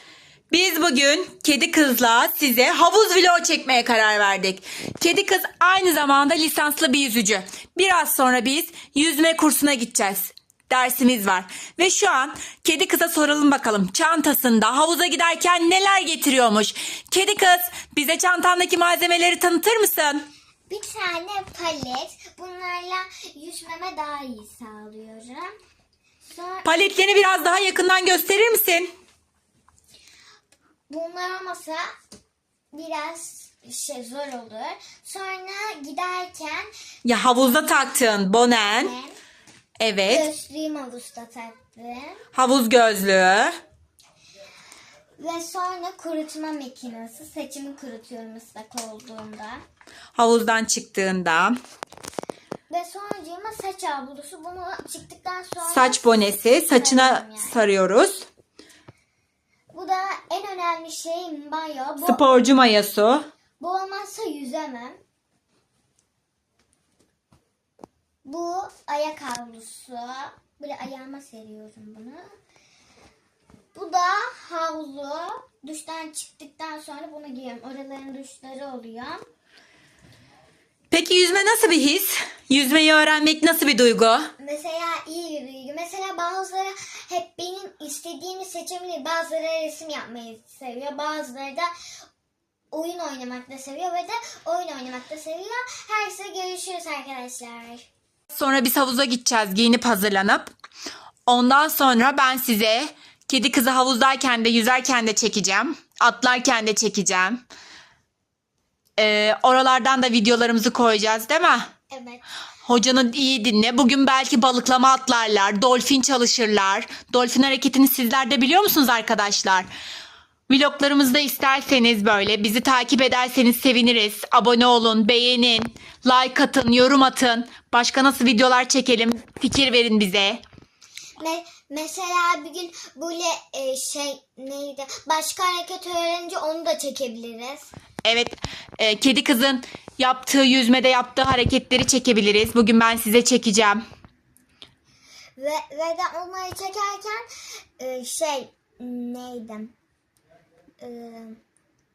Biz bugün kedi kızla size havuz vlogu çekmeye karar verdik. Kedi kız aynı zamanda lisanslı bir yüzücü. Biraz sonra biz yüzme kursuna gideceğiz. Dersimiz var. Ve şu an kedi kıza soralım bakalım çantasında havuza giderken neler getiriyormuş. Kedi kız bize çantandaki malzemeleri tanıtır mısın? Bir tane palet. Bunlarla yüzmeme daha iyi sağlıyorum. Sonra Paletlerini biraz daha yakından gösterir misin? bunlar olmasa biraz şey zor olur. Sonra giderken Ya havuzda taktığın bonen. ben Evet. gözlüğüm havuzda taktım. Havuz gözlüğü. Ve sonra kurutma makinesi. Saçımı kurutuyorum ıslak olduğunda. Havuzdan çıktığında. Ve sonracığıma saç havlusu. Bunu çıktıktan sonra... Saç bonesi. Saçına yani. sarıyoruz. Bu da en önemli şey mayo. Bu, Sporcu mayosu. bu olmazsa yüzemem. Bu ayak havlusu. Böyle ayağıma seriyorum bunu. Bu da havlu. Duştan çıktıktan sonra bunu giyiyorum. Oraların duşları oluyor. Peki yüzme nasıl bir his? Yüzmeyi öğrenmek nasıl bir duygu? Mesela iyi bir duygu. Mesela bazıları hep benim istediğimi seçebilir. Bazıları resim yapmayı seviyor. Bazıları da oyun oynamak da seviyor ve de oyun oynamak da seviyor. Herkese görüşürüz arkadaşlar. Sonra biz havuza gideceğiz giyinip hazırlanıp. Ondan sonra ben size kedi kızı havuzdayken de yüzerken de çekeceğim. Atlarken de çekeceğim. Ee, oralardan da videolarımızı koyacağız değil mi? Evet. Hocanı iyi dinle. Bugün belki balıklama atlarlar, dolfin çalışırlar. Dolfin hareketini sizler de biliyor musunuz arkadaşlar? Vloglarımızda isterseniz böyle bizi takip ederseniz seviniriz. Abone olun, beğenin, like atın, yorum atın. Başka nasıl videolar çekelim? Fikir verin bize. Me- mesela bir gün böyle e, şey neydi? Başka hareket öğrenince onu da çekebiliriz. Evet, e, kedi kızın yaptığı yüzmede yaptığı hareketleri çekebiliriz. Bugün ben size çekeceğim. Ve, ve de onları çekerken e, şey neydi? E,